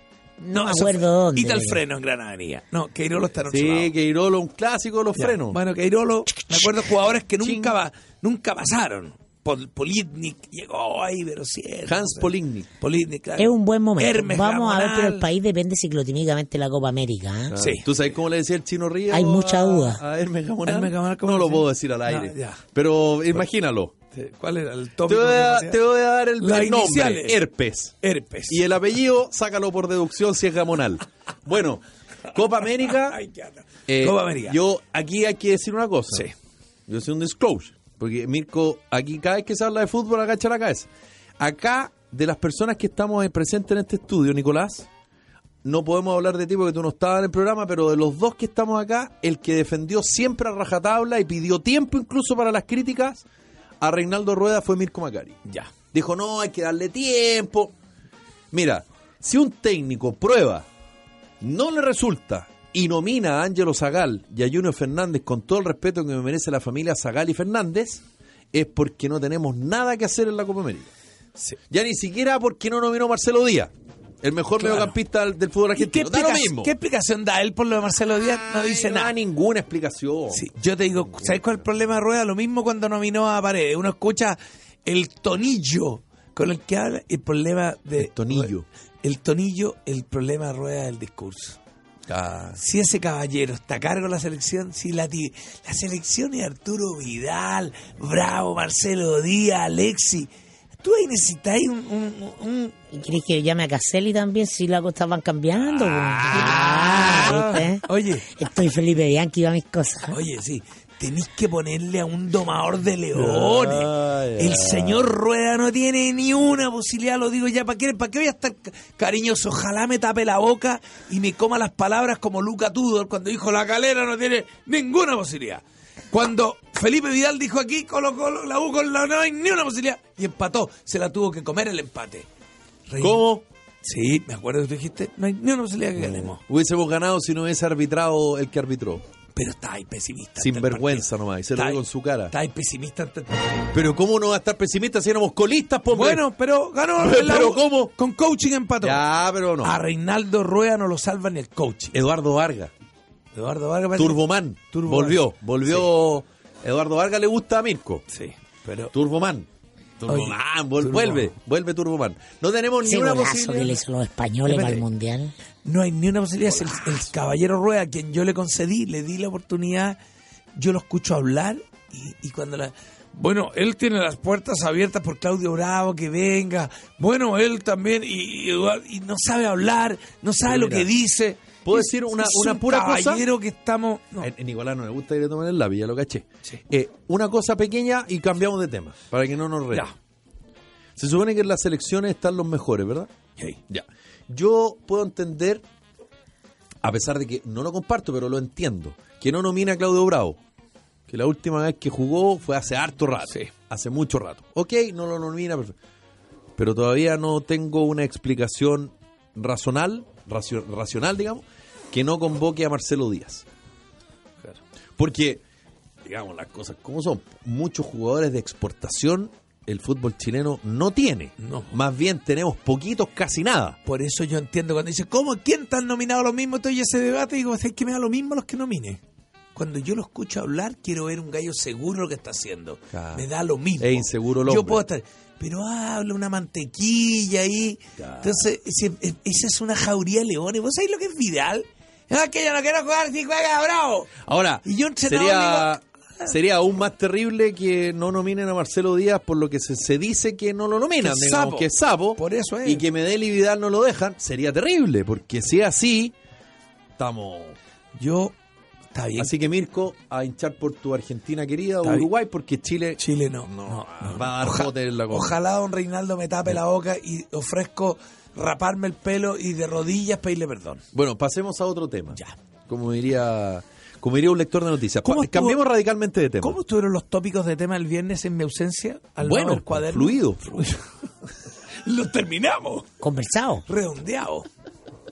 No me eso fue- acuerdo dónde. Quita el freno en Gran Avenida. No, Queirolo está en otro lado. Sí, Queirolo, un clásico de los Ya. frenos. Bueno, Queirolo, me acuerdo de jugadores que Ching. nunca, va- nunca pasaron. Pol- Politnik llegó ahí, pero sí. Hans Politnik. Politnik, claro. Es un buen momento. eh. Hermes Vamos a ver, pero el Gamonal. país depende ciclotímicamente de la Copa América. ¿eh? Sí. Ah, ¿Tú sabes cómo le decía el chino Río? Hay a- mucha duda. A Hermes Gamonal. Hermes Gamonal, ¿cómo no lo decía? puedo decir al No, aire. ya. Pero imagínalo. Sí, ¿Cuál era el Te tópico? voy, a, que decía? te voy a dar el, Las el nombre. iniciales. Herpes. Herpes. Y el apellido, sácalo por deducción si es Gamonal. Bueno, Copa América. Ay, qué ata. eh, Copa América. Yo, aquí hay que decir una cosa. Sí. Yo soy un disclosure. Porque, Mirko, aquí cada vez que se habla de fútbol, agacha la cabeza. Acá, de las personas que estamos eh, presentes en este estudio, Nicolás, no podemos hablar de ti porque tú no estabas en el programa, pero de los dos que estamos acá, el que defendió siempre a rajatabla y pidió tiempo incluso para las críticas a Reinaldo Rueda fue Mirko Macari. Ya. Dijo, no, hay que darle tiempo. Mira, si un técnico prueba, no le resulta y nomina a Ángelo Zagal y a Junior Fernández con todo el respeto que me merece la familia Zagal y Fernández, es porque no tenemos nada que hacer en la Copa América. Sí. Ya ni siquiera porque no nominó Marcelo Díaz, el mejor Claro. mediocampista del, del fútbol ¿Y ¿Qué, argentino. Da lo explica- mismo. qué explicación da él por lo de Marcelo Díaz? No dice Ay, no da nada. ninguna explicación. Sí, yo te digo, ¿sabes cuál es el problema de Rueda? Lo mismo cuando nominó a Paredes. Uno escucha el tonillo con el que habla. El problema de. El tonillo. El tonillo, el problema de Rueda del discurso. Ah, Si ese caballero está a cargo de la selección, si la, ti- la selección es Arturo Vidal, Bravo, Marcelo Díaz, Alexi. Tú ahí necesitáis un. un- un- ¿Y crees que llame a Caselli también si la cosa van cambiando? pues? Ah, ¿viste? Oye, Estoy Felipe Bianchi, va mis cosas. ¿eh? oye, sí. Tenéis que ponerle a un domador de leones. Ay, El ay. señor Rueda no tiene ni una posibilidad, lo digo ya. ¿Para qué, para qué voy a estar ca- cariñoso? Ojalá me tape la boca y me coma las palabras como Luca Tudor cuando dijo la calera no tiene ninguna posibilidad. Cuando Felipe Vidal dijo aquí, Colo Colo, la U con la no hay ni una posibilidad. Y empató, se la tuvo que comer el empate. Reí- ¿Cómo? Sí, me acuerdo que tú dijiste, no hay ni una posibilidad que ganemos. Hubiésemos ganado si no hubiese arbitrado el que arbitró. Pero está ahí pesimista. Sin ante el vergüenza partido. nomás, y se lo Está digo ahí- en su cara. Está ahí pesimista. ante el partido. Pero ¿cómo no va a estar pesimista si éramos colistas, po, hombre? Bueno, pero ganó el Pero U- ¿cómo? Con coaching empató. Ya, pero no. A Reinaldo Rueda no lo salva ni el coaching. Eduardo Vargas, Eduardo Vargas parece- Turboman. Turbo volvió, Vargas. volvió. Eduardo Vargas le gusta a Mirko. Sí, pero Turboman. Oye, Turboman, vol- Turboman. vuelve, vuelve Turboman. No tenemos ni Ese una golazo que le posibilidad. hizo los españoles para el Espérate. Mundial. no hay ni una posibilidad. Si El, el caballero Rueda, a quien yo le concedí, le di la oportunidad, yo lo escucho hablar y, y cuando la... Bueno, él tiene las puertas abiertas por Claudio Bravo, que venga. Bueno, él también, y, y Eduardo- y no sabe hablar, no sabe Mira, lo que dice. ¿puedo Es- decir una- es una un pura cosa? caballero que estamos... no. A a Nicolás no le gusta ir a tomar el lápiz, ya lo caché. Sí. Eh, una cosa pequeña y cambiamos de tema, para que no nos rean. Ya. Se supone que en las selecciones están los mejores, ¿verdad? Ok. Ya. Yo puedo entender, a pesar de que no lo comparto, pero lo entiendo, que no nomina a Claudio Bravo. Que la última vez que jugó fue hace harto rato. Sí. Hace mucho rato. Ok, no lo nomina, perfecto. Pero todavía no tengo una explicación razonal, racio- racional, digamos, que no convoque a Marcelo Díaz. Claro. Porque, digamos las cosas como son, muchos jugadores de exportación el fútbol chileno no tiene. No. Más bien tenemos poquitos, casi nada. Por eso yo entiendo cuando dice, ¿cómo? ¿Quién están nominados los mismos? Entonces yo ese debate digo, es que me da lo mismo los que nomine. Cuando yo lo escucho hablar, quiero ver un gallo seguro lo que está haciendo. Claro. Me da lo mismo. Es inseguro el Yo hombre. puedo estar, pero habla una mantequilla ahí. Claro. Entonces, ese- esa es una jauría de leones. ¿Vos sabés lo que es Vidal? Ah, que yo no quiero jugar si juega bravo. Ahora, Y yo entrenador sería, sería aún más terrible que no nominen a Marcelo Díaz por lo que se, se dice que no lo nominan, Que es digamos, sapo. que es sapo, Por eso es. y que Medel y Vidal no lo dejan, sería terrible, porque si es así, estamos... Yo, está bien. Así que Mirko, a hinchar por tu Argentina querida, Está bien. Uruguay, porque Chile... Chile no. No, no, no, va a dar Oja- bote en la copa. Ojalá don Reinaldo me tape la boca y ofrezco raparme el pelo y de rodillas pedirle perdón. Bueno, pasemos a otro tema. Ya. Como diría, como diría un lector de noticias. ¿Cómo Pa- estuvo- Cambiemos radicalmente de tema. ¿Cómo estuvieron los tópicos de tema el viernes en mi ausencia? Al lado Bueno, del cuaderno. fluido. los terminamos. Conversado. Redondeado.